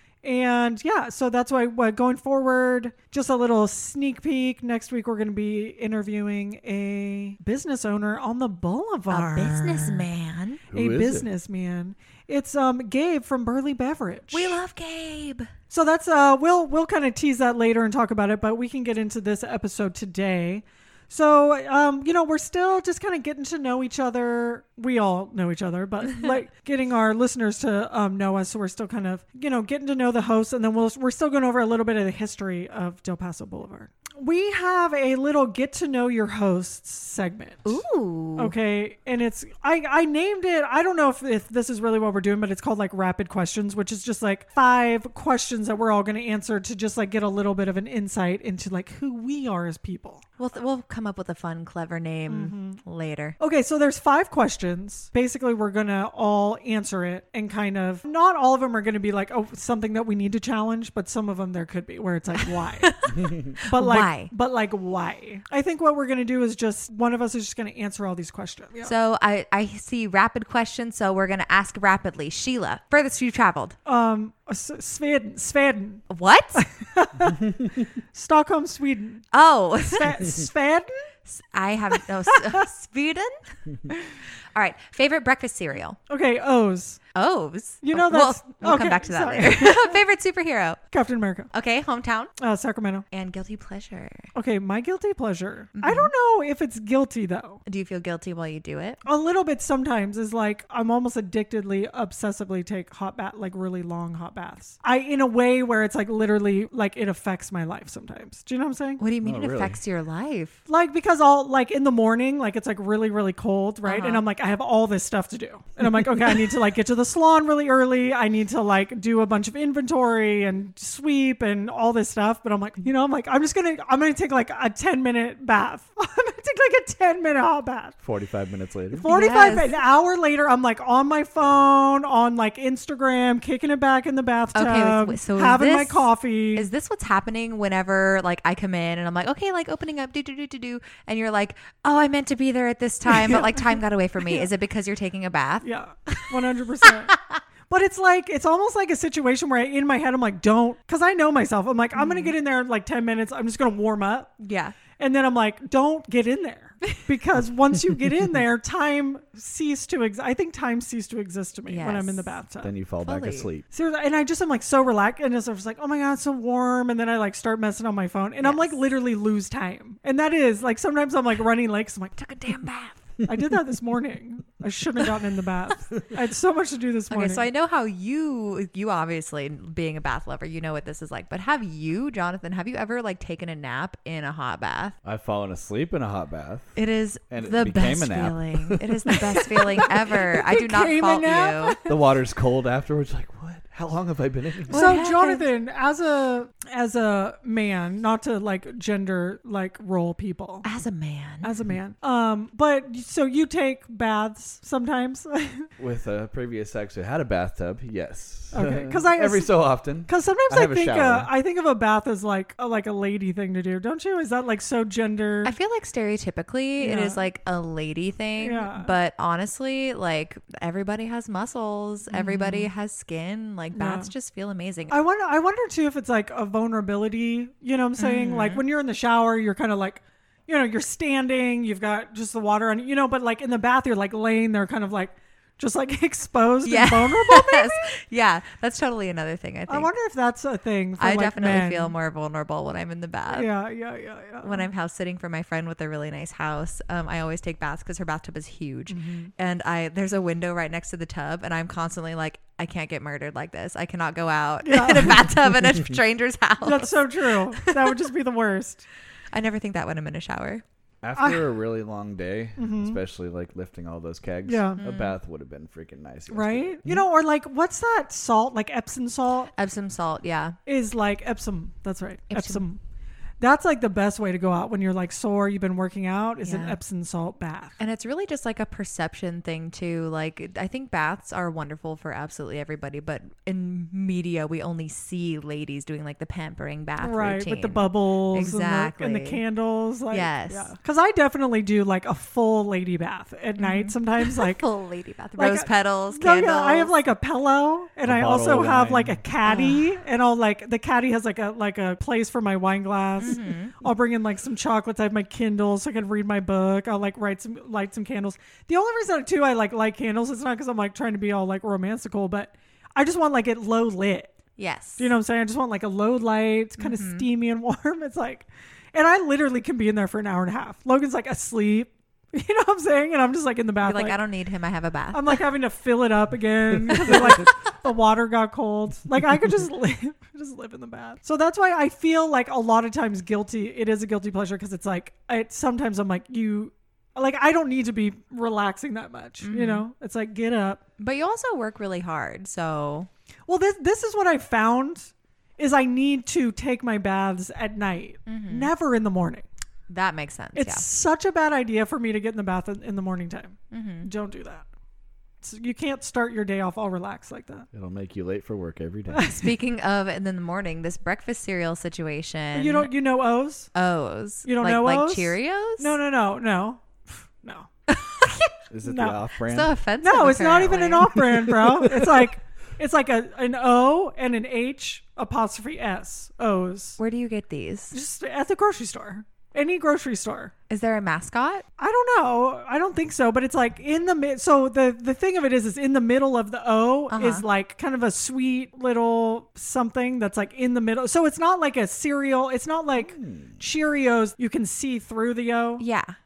and yeah. So that's why what, going forward, just a little sneak peek. Next week we're going to be interviewing a business owner on the A Boulevard, businessman. Who a is it? businessman. It's um Gabe from Burley Beverage. We love Gabe. So that's uh we'll we'll kind of tease that later and talk about it, but we can get into this episode today. So um you know, we're still just kind of getting to know each other. We all know each other, but like getting our listeners to um know us, so we're still kind of, you know, getting to know the hosts and then we'll we're still going over a little bit of the history of Del Paso Boulevard. We have a little get to know your hosts segment. Ooh. Okay, and it's I I named it. I don't know if if this is really what we're doing, but it's called like rapid questions, which is just like five questions that we're all going to answer to just like get a little bit of an insight into like who we are as people. We'll, th- we'll come up with a fun, clever name Mm-hmm. later. Okay, so there's five questions. Basically, we're going to all answer it and kind of not all of them are going to be like oh something that we need to challenge, but some of them there could be where it's like why. but like Why? but like why? I think what we're going to do is just one of us is just going to answer all these questions. So I, I see rapid questions, so we're going to ask rapidly. Sheila, furthest you traveled. Um S- Sweden, Sweden. What? Stockholm, Sweden. oh, Sve- Sweden? I have no s- Sweden. All right, favorite breakfast cereal. Okay, O's. Oves. You know Oh, we'll, that's- we'll okay, come back to that sorry. later. Favorite superhero. Captain America, Okay, hometown uh, Sacramento. and guilty pleasure. Okay, my guilty pleasure. I don't know if it's guilty though. Do you feel guilty while you do it? A little bit sometimes is like I'm almost addictedly, obsessively take hot bath, like really long hot baths. I, in a way where it's like literally like it affects my life sometimes. Do you know what I'm saying? What do you mean Oh, it really? affects your life? Like because I'll like in the morning, like it's like really really cold, right? Uh-huh. And I'm like I have all this stuff to do, and I'm like okay, I need to like get to the salon really early. I need to like do a bunch of inventory and sweep and all this stuff. But I'm like you know I'm like I'm just gonna I'm gonna take like a 10 minute bath. I'm gonna take like a 10 minute hot bath. 45 minutes later. 45 Yes. an hour later i'm like on my phone on like instagram kicking it back in the bathtub Okay, so is having my this- coffee Is this what's happening whenever like I come in and I'm like, okay, like opening up, do do do do do, and you're like, oh, I meant to be there at this time, but like time got away from me. Is it because you're taking a bath? yeah 100% But it's like it's almost like a situation where I, in my head I'm like, don't, because I know myself. I'm like, I'm gonna get in there in like ten minutes. I'm just gonna warm up, Yeah. and then I'm like, don't get in there, because once you get in there, time ceased to. Ex- I think time ceased to exist to me when I'm in the Yes. bathtub. Then you fall back Fully. asleep. Seriously, and I just am like so relaxed, and it's just like, oh my god, it's so warm, and then I like start messing on my phone, and I'm like Yes. literally lose time, and that is like sometimes I'm like running late, 'cause I'm like, Took a damn bath. I did that this morning. I shouldn't have gotten in the bath. I had so much to do this morning. Okay, so I know how you you obviously being a bath lover, you know what this is like. But have you, Jonathan, have you ever like taken a nap in a hot bath? I've fallen asleep in a hot bath. It is And it the became best a nap. feeling. It is the best feeling ever. I do not Became a fault you. nap? The water's cold afterwards. Like, what? How long have I been in here? What so happened? Jonathan, as a as a man, not to like gender like role people. As a man, As a man, um, but so you take baths sometimes, With a previous sex who had a bathtub, yes. Okay, 'cause I- every so often. because sometimes I I, have a think uh, shower. I think of a bath as like a, like a lady thing to do, don't you? Is that like so gender? I feel like stereotypically it is Yeah. like a lady thing, Yeah. but honestly, like everybody has muscles, everybody has skin. Like baths just feel amazing. I wonder. I wonder too if it's like a vulnerability. You know what I'm saying? Mm. Like when you're in the shower, you're kind of like, you know, you're standing. You've got just the water on. You know, but like in the bath, you're like laying there, kind of like, just like exposed yeah, and vulnerable. Yes. yeah, that's totally another thing. I think I I, wonder if that's a thing. For like definitely men. feel more vulnerable when I'm in the bath. Yeah, yeah, yeah, yeah. when I'm house sitting for my friend with a really nice house, um, I always take baths because her bathtub is huge, and I there's a window right next to the tub, and I'm constantly like, I can't get murdered like this. I cannot go out in a bathtub in a stranger's house. that's so true. That would just be the worst. I never think that when I'm in a shower. Ah. After a really long day, especially like lifting all those kegs, Mm-hmm. Yeah. a bath would have been freaking nice. yesterday. Right? You know, or like, what's that salt? Like Epsom salt Epsom salt, yeah. is like Epsom. That's right. Epsom. Epsom. That's like the best way to go out when you're like sore, you've been working out, is an Yeah. Epsom salt bath. And it's really just like a perception thing too. Like I think baths are wonderful for absolutely everybody, but in media we only see ladies doing like the pampering bath right routine. with the bubbles exactly. and, the, Exactly. candles like Yes. because i definitely do like a full lady bath at Mm-hmm. night sometimes like Full lady bath, like rose a- petals, No, yeah, candles. I have like a pillow, and A I bottle also of have wine. like a caddy, and I'll like the caddy has like a like a place for my wine glass. Mm-hmm. I'll bring in like some chocolates. I have my Kindle, so I can read my book. I'll like write some light some candles. The only reason too I like light candles is not because I'm like trying to be all like romancical, but I just want like it low lit. yes. Do you know what I'm saying? I just want like a low light, kind of Mm-hmm. steamy and warm. It's like, and I literally can be in there for an hour and a half. Logan's like asleep. You know what I'm saying? And I'm just like in the You're bath. like, like, um, I don't need him. I have a bath. I'm like having to fill it up again because like the water got cold. Like I could just live, just live in the bath. So that's why I feel like a lot of times guilty. It is a guilty pleasure because it's like it. Sometimes I'm like you, like I don't need to be relaxing that much. You know, it's like get up, but you also work really hard, so Well, this this is what I found is I need to take my baths at night, never in the morning. that makes sense. It's such a bad idea for me to get in the bath in, in the morning time. Don't do that. It's- you can't start your day off all relaxed like that. It'll make you late for work every day. yeah. Speaking of, and then the morning, this breakfast cereal situation. You don't. You know O's? O's. You don't like, know like O's? Cheerios. No, no, no, no, no, Is it No. the off brand? So offensive. no. It's not even an apparently. off-brand, bro. it's like it's like a an O and an H apostrophe S O's. Where do you get these? Just at the grocery store. any grocery store. Is there a mascot? I don't know. I don't think so, but it's like in the mid. So the the thing of it is, is in the middle of the O is like kind of a sweet little something that's like in the middle. So it's not like a cereal. It's not like Cheerios. You can see through the O. Yeah.